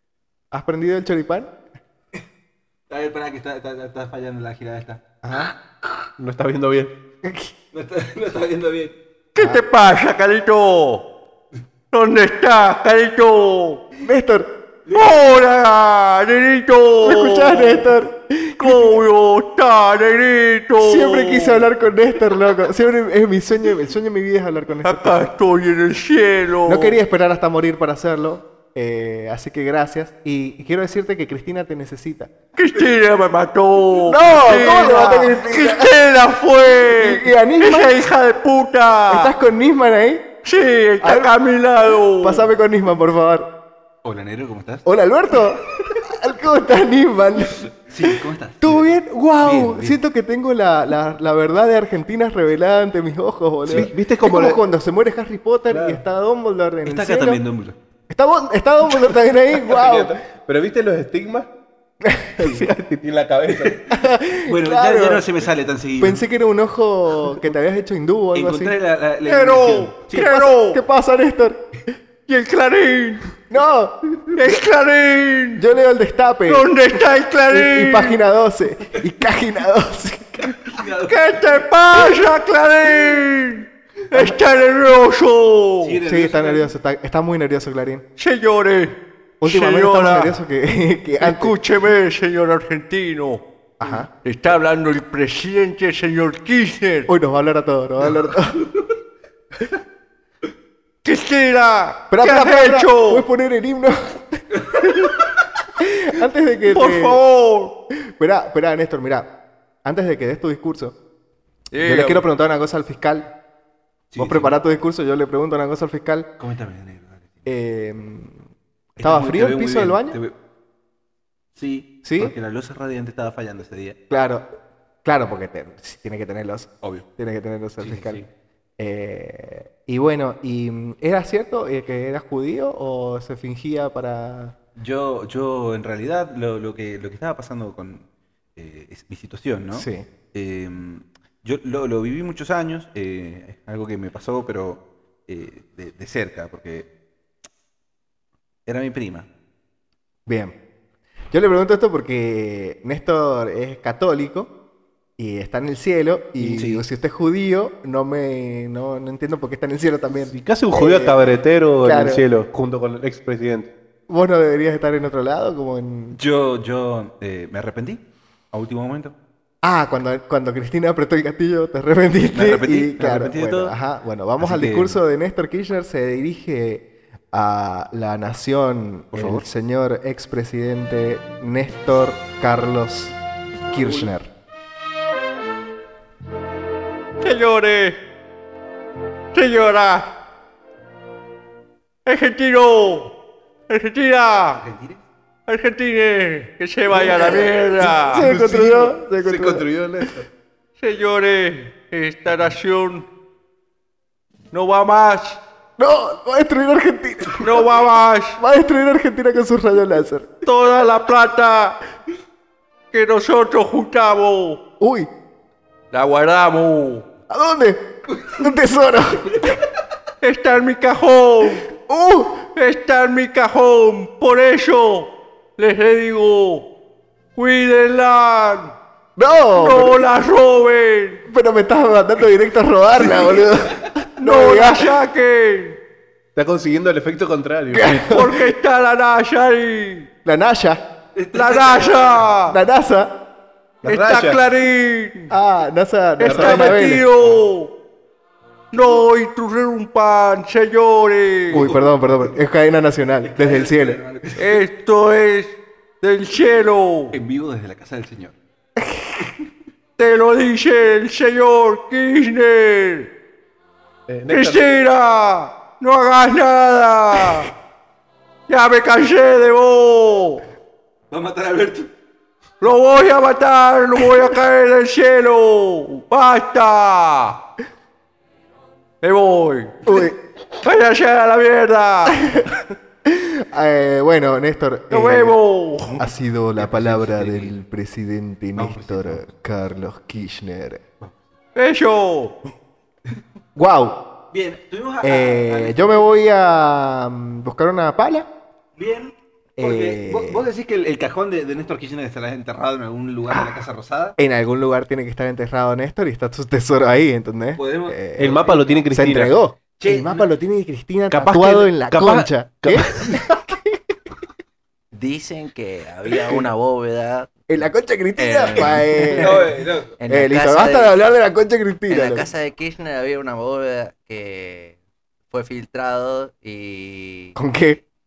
¿Has prendido el choripán? A ver, espera, que está, está- está fallando la girada esta. No está viendo bien. No está, no está viendo bien. ¿Qué te pasa, Carito? ¿Dónde estás, Carito? Néstor, ¡Hola, Negrito! ¿me Oh. escuchás, Néstor? ¿Cómo estás, Negrito? Siempre Oh. quise hablar con Néstor, loco. Siempre es mi sueño, el sueño de mi vida es hablar con Néstor. Acá estoy en el cielo. No quería esperar hasta morir para hacerlo, eh, así que gracias. Y, y quiero decirte que Cristina te necesita. Cristina me mató. ¿cómo le mató a Cristina? Cristina fue. ¿Y- y a Nisman? Esa hija de puta. ¿Estás con Nisman ahí? Sí, está A ver, acá a mi lado. Pásame con Nisman, por favor. Hola, negro, ¿cómo estás? Hola, Alberto. ¿Cómo estás, Nisman? Sí, ¿cómo estás? ¿Todo bien? ¡Wow! Bien, bien. Siento que tengo la, la- la verdad de Argentina revelada ante mis ojos, boludo. Sí, ¿viste Es como como le- cuando se muere Harry Potter Claro. y está Dumbledore en Está el acá cielo? también, Dumbledore. ¿Está, Bon- está Dumbledore también ahí? ¡Wow! Pero viste los estigmas que tiene la cabeza. Bueno, ya- Claro. ya, no se me sale tan seguido. Pensé que era un ojo que te habías hecho hindú o algo así. Encontré la, la, la Negro, iluminación. Sí, ¿Qué, Claro. pasa, ¿Qué pasa, Néstor? Y el clarín. ¡No! El clarín. Yo leo el destape. ¿Dónde está el Y, clarín? y página 12. Y página 12. ¿Qué te pasa, Clarín? Está nervioso. Sí, Sí, está nervioso. Está, está muy nervioso, Clarín. Señores. Últimamente está más señora, nervioso que, que antes. escúcheme, señor argentino. Ajá. Le Está hablando el presidente, señor Kirchner. Uy, nos va a hablar a todos, nos va a hablar a todos. Cristina, Espera, ¿qué espera, has espera, espera. hecho? ¿Puedes poner el himno? Antes de que Por te- favor. Esperá, esperá, Néstor, mirá. Antes de que des tu discurso, yo le Dígame. quiero preguntar una cosa al fiscal. Sí, Vos sí. prepará tu discurso, yo le pregunto una cosa al fiscal. Coméntame, negro. dale. Eh, ¿Estaba Está Este muy- frío te el veo muy piso del bien, baño? te veo- Sí, ¿Sí? porque la losa radiante estaba fallando ese día. Claro, claro, porque te- tiene que tenerlos. Obvio. Tiene que tenerlos el Sí, sí, fiscal. sí. Eh, y bueno, y mm, ¿era cierto eh, que eras judío o se fingía para...? Yo, yo en realidad, lo, lo que, lo que estaba pasando con eh, es mi situación, ¿no? Sí. Eh, yo lo, lo viví muchos años, eh, es algo que me pasó, pero eh, de, de cerca, porque era mi prima. Bien. Yo le pregunto esto porque Néstor es católico y está en el cielo. Y Sí. si usted es judío, no me no, no entiendo por qué está en el cielo también. Y casi un judío Eh, cabaretero en claro. el cielo, junto con el expresidente. Vos no deberías estar en otro lado, como en... Yo, yo eh, me arrepentí a último momento. Ah, cuando, cuando Cristina apretó el gatillo, te arrepentiste. Me arrepentí, y, me claro, arrepentí de bueno, todo. ajá, bueno, vamos Así al que- discurso de Néstor Kirchner. Se dirige a la nación Por el favor. señor expresidente Néstor Carlos Kirchner. Señores, señora, argentino, argentina, ¿Argentina? argentines, que se vaya a la mierda. Ah, Se construyó, se Se construyó. construyó en eso. Señores, esta nación no va más, No, va a destruir Argentina. no va más. Va a destruir Argentina con sus rayos láser. Toda la plata que nosotros juntamos, Uy, la guardamos. ¿a dónde? Un tesoro. Está en mi cajón. ¡Uh! está en mi cajón. Por eso les digo, cuídenla, ¡No! no la roben, Pero, pero me estás mandando directo a robarla, boludo. no la digas. saquen, Está consiguiendo el efecto contrario. porque está la Naya ahí. La Naya. La Naya, La NASA. La está raya. Clarín, Ah, NASA. NASA está de la Vélez. metido. No interrumpan, señores. Uy, perdón, perdón. Es cadena nacional, desde el cielo. Esto es del cielo. En vivo desde la casa del señor. Te lo dice el señor Kirchner. Eh, Néstor, Cristina, no hagas nada. Ya me cansé de vos. Va a matar a Alberto. Lo voy a matar, lo voy a caer del cielo. Basta. Me voy. Uy. Váyase a la mierda. Eh, bueno, Néstor. Nos eh, vemos. ha sido la palabra del presidente Néstor Carlos Kirchner. Eso. ¡Wow! Bien, tuvimos a. Eh, a- yo me voy a mm, buscar una pala. Bien. Porque Eh, vos, vos decís que el, el cajón de, de Néstor Kirchner estará enterrado en algún lugar de la Casa Rosada. En algún lugar tiene que estar enterrado Néstor y está su tesoro ahí, ¿entendés? Podemos- Eh, El mapa lo tiene se Cristina. entregó. Che, el mapa lo tiene Cristina capaz tatuado que- en la capaz- concha. ¿Qué? Dicen que había una bóveda En la concha de Cristina. Eh. pa, eh. en la, Eh, listo, casa, basta de de, hablar de la concha de Cristina. en la loco. casa de Kirchner había una bóveda que fue filtrado y ¿Con qué?